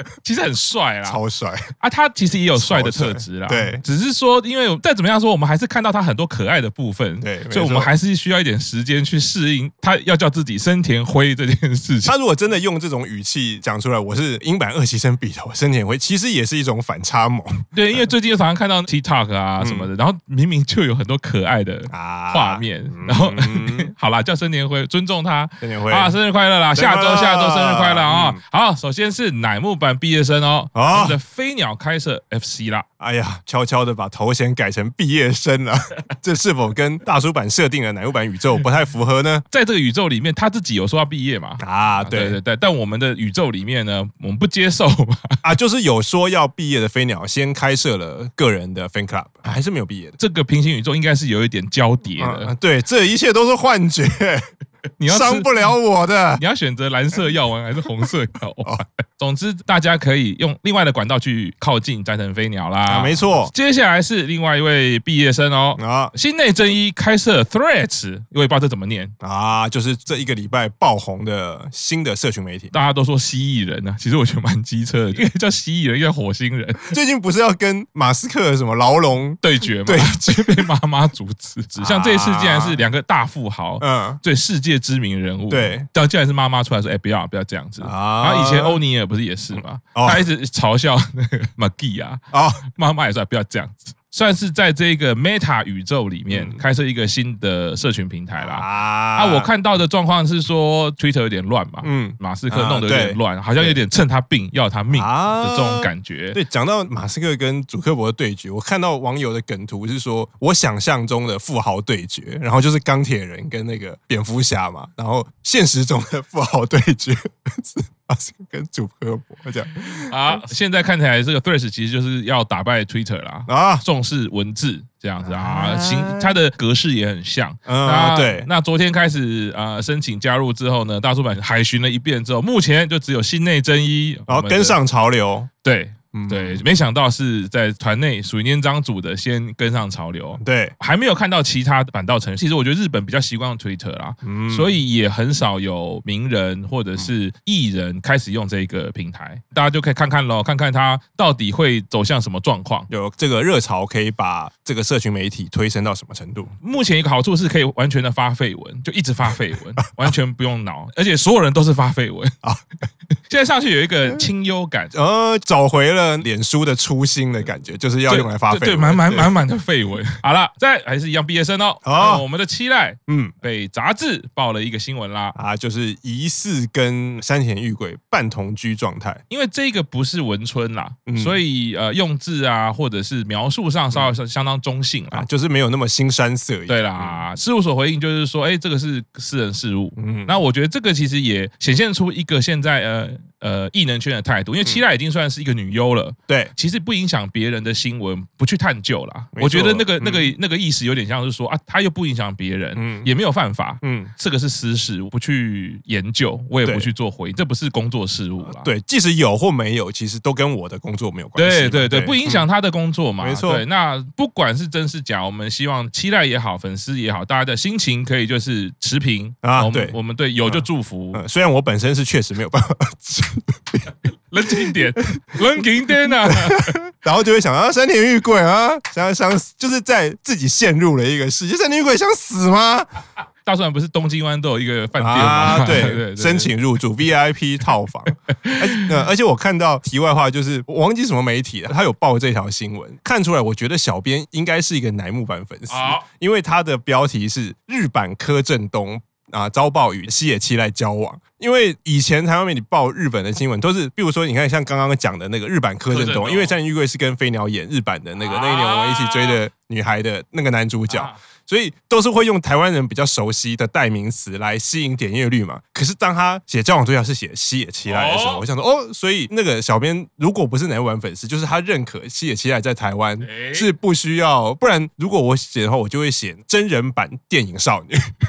其实很帅啦，超帅啊，他其实也有帅的超帅特质啦，对只是说，因为再怎么样说，我们还是看到他很多可爱的部分，对没错所以我们还是需要一点时间去适应他要叫自己森田辉这件事情。他如果真的用这种语气讲出来，我是英版二期生笔头森田辉，其实也是一种反差萌 对，因为最近又常常看到 TikTok 啊什么的，然后明明就有很多可爱的嗯啊画面，然后、 嗯好啦，叫森田辉，尊重他。森田辉啊，生日快乐啦！生日下快周乐嗯下周生日快乐啊、好，首先是乃木坂毕业生哦，啊我们的飞鸟开设 FC 啦。哎呀，悄悄的把头衔改成毕业 生了，这是否跟大叔版设定的奶油版宇宙不太符合呢？在这个宇宙里面，他自己有说要毕业嘛？啊，对对对对，但我们的宇宙里面呢，我们不接受嘛。啊，就是有说要毕业的飞鸟先开设了个人的 fan club，啊还是没有毕业的。这个平行宇宙应该是有一点交叠的，啊，对，这一切都是幻觉， 你要吃啊伤不了我 的。你要选择蓝色药丸还是红色药丸？哦总之，大家可以用另外的管道去靠近斋藤飞鸟啦。啊，没。错接下来是另外一位毕业生哦，啊新内真一开设 Threads，我也不知道这怎么念，啊，就是这一个礼拜爆红的新的社群媒体。 大家都说蜥蜴人啊，其实我觉得蛮机车的，嗯因为叫蜥蜴人，一个叫火星人最近不是要跟马斯克什么牢笼？对决嘛，对 就被妈妈阻止。 像这一次竟然是两个大富豪。嗯对世界知名人物，对，到竟然是妈妈出来说：“哎、不要不要这样子。啊然后以前欧尼尔不是也是嘛，哦他一直嘲笑那个 McGee 啊，啊妈妈也说不要这样子，算是在这个 Meta 宇宙里面嗯开设一个新的社群平台啦。啊啊，我看到的状况是说 Twitter 有点乱嘛，嗯马斯克弄得有啊对点乱，好像有点趁他病要他命啊的这种感觉。对，讲到马斯克跟祖克伯的对决，我看到网友的梗图是说，我想象中的富豪对决，然后就是钢铁人跟那个蝙蝠侠嘛，然后现实中的富豪对决是马斯克跟祖克伯这样啊，现在看起来这个 Threads 其实就是要打败 Twitter 啦，啊，重视文字这样子啊，啊形它的格式也很像。嗯，那对，那昨天开始呃申请加入之后呢，大出版海巡了一遍之后，目前就只有信内真一，然后我们的哦跟上潮流，对嗯，对，没想到是在团内属于年长组的先跟上潮流，对，还没有看到其他板道城市。其实我觉得日本比较习惯用 Twitter 啦，嗯所以也很少有名人或者是艺人开始用这个平台，大家就可以看看咯，看看他到底会走向什么状况。有这个热潮可以把这个社群媒体推升到什么程度？目前一个好处是可以完全的发绯闻，就一直发绯 闻，完全不用脑，而且所有人都是发绯闻啊。 现在上去有一嗯个清幽感，呃，找回了脸书的初心的感觉，就是要对用来发对绯闻，对，满满对，满满的绯 闻。好了，再还是一样毕业生哦。好那我们的期待嗯。被杂志报了一个新闻啦，啊，就是疑似跟山田裕贵半同居状态。因为这个不是文春啦，嗯所以呃用字啊或者是描述上稍微相相当中性啊，啦。就是没有那么新山色眼。哦对啦，事务所回应就是说，哎，这个是私人事务。嗯，那我觉得这个其实也显现出一个现在呃呃艺能圈的态度，因为期待已经算是一个女优了。对其实不影响别人的新闻，不去探究啦。没错我觉得那个嗯那个那个意思有点像是说啊，他又不影响别人嗯，也没有犯法，嗯，这个是私事，我不去研究，我也对不去做回应，这不是工作事务啦。对，即使有或没有，其实都跟我的工作没有关系嘛。对对对，不影响嗯。他的工作嘛。没错对，那不管是真是假，我们希望期待也好，粉丝也好，大家的心情可以就是持平啊我们对我们对有就祝福，嗯，虽然我本身是确实没有办法吃，冷静一点， 冷静一点啊。然后就会想啊，山田裕贵啊，想想就是在自己陷入了一个世界，山田裕贵想死吗？大蒜不是东京湾都有一个饭店啊，吗？ 对，申。请入住 VIP 套房。 而且呃而且我看到题外话，就是我忘记什么媒体了，他有报这条新闻，看出来，我觉得小编应该是一个乃木坂粉丝好，因为他的标题是日版柯震东。啊，遭报与西野七濑交往，因为以前台湾媒体报日本的新闻都是，比如说你看像刚刚讲的那个日版柯震柯震东，东因为战玉贵是跟飞鸟演日版的那个，啊那一年我们一起追的女孩的那个男主角，啊所以都是会用台湾人比较熟悉的代名词来吸引点阅率嘛。可是当他写交往对象是写西野七濑的时候，哦我想说哦，所以那个小编如果不是男版粉丝，就是他认可西野七濑在台湾诶是不需要，不然如果我写的话，我就会写真人版电影少女。